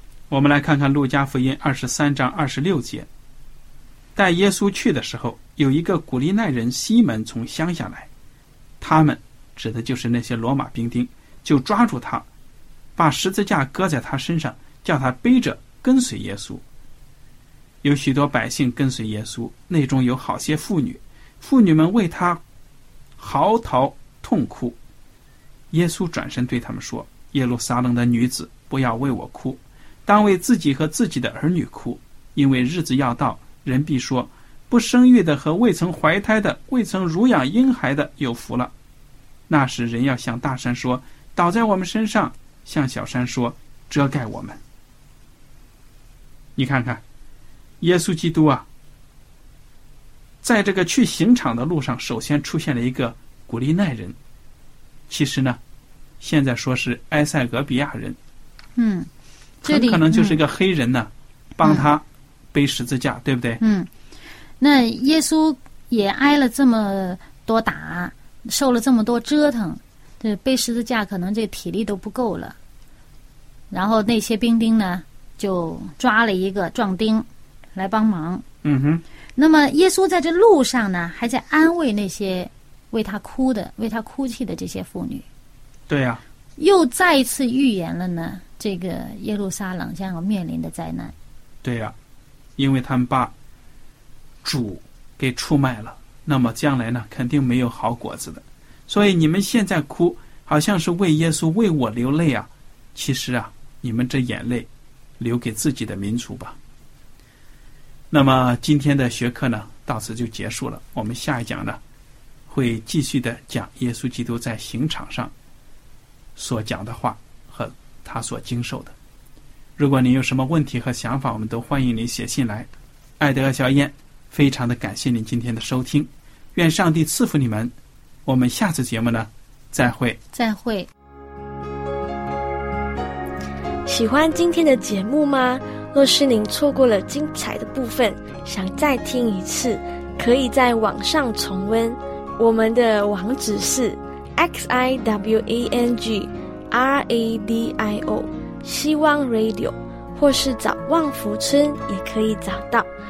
我们来看看《路加福音》二十三章二十六节，带耶稣去的时候，有一个古利奈人西门从乡下来，他们指的就是那些罗马兵丁，就抓住他。把十字架搁在他身上，叫他背着跟随耶稣。有许多百姓跟随耶稣，内中有好些妇女，妇女们为他嚎啕痛哭。耶稣转身对他们说：“耶路撒冷的女子，不要为我哭，当为自己和自己的儿女哭，因为日子要到，人必说：不生育的和未曾怀胎的、未曾乳养婴孩的有福了。那时人要向大山说：倒在我们身上。”向小山说：“遮盖我们。”你看看，耶稣基督啊，在这个去刑场的路上，首先出现了一个古利奈人。其实呢，现在说是埃塞俄比亚人。嗯，很可能就是一个黑人呢，帮他背十字架，对不对？嗯，那耶稣也挨了这么多打，受了这么多折腾。这背十字架可能这体力都不够了，然后那些兵丁呢就抓了一个壮丁来帮忙。嗯哼。那么耶稣在这路上呢，还在安慰那些为他哭的、为他哭泣的这些妇女。对呀。又再一次预言了呢，这个耶路撒冷将要面临的灾难。对呀，因为他们把主给出卖了，那么将来呢，肯定没有好果子的。所以你们现在哭，好像是为耶稣为我流泪啊！其实啊，你们这眼泪留给自己的民族吧。那么今天的学科呢，到此就结束了。我们下一讲呢，会继续的讲耶稣基督在刑场上所讲的话和他所经受的。如果您有什么问题和想法，我们都欢迎您写信来。爱德和小燕，非常的感谢您今天的收听，愿上帝赐福你们。我们下次节目呢，再会。再会。喜欢今天的节目吗？若是您错过了精彩的部分，想再听一次，可以在网上重温。我们的网址是 x i w a n g r a d i o 希望 Radio，或是找旺福村也可以找到。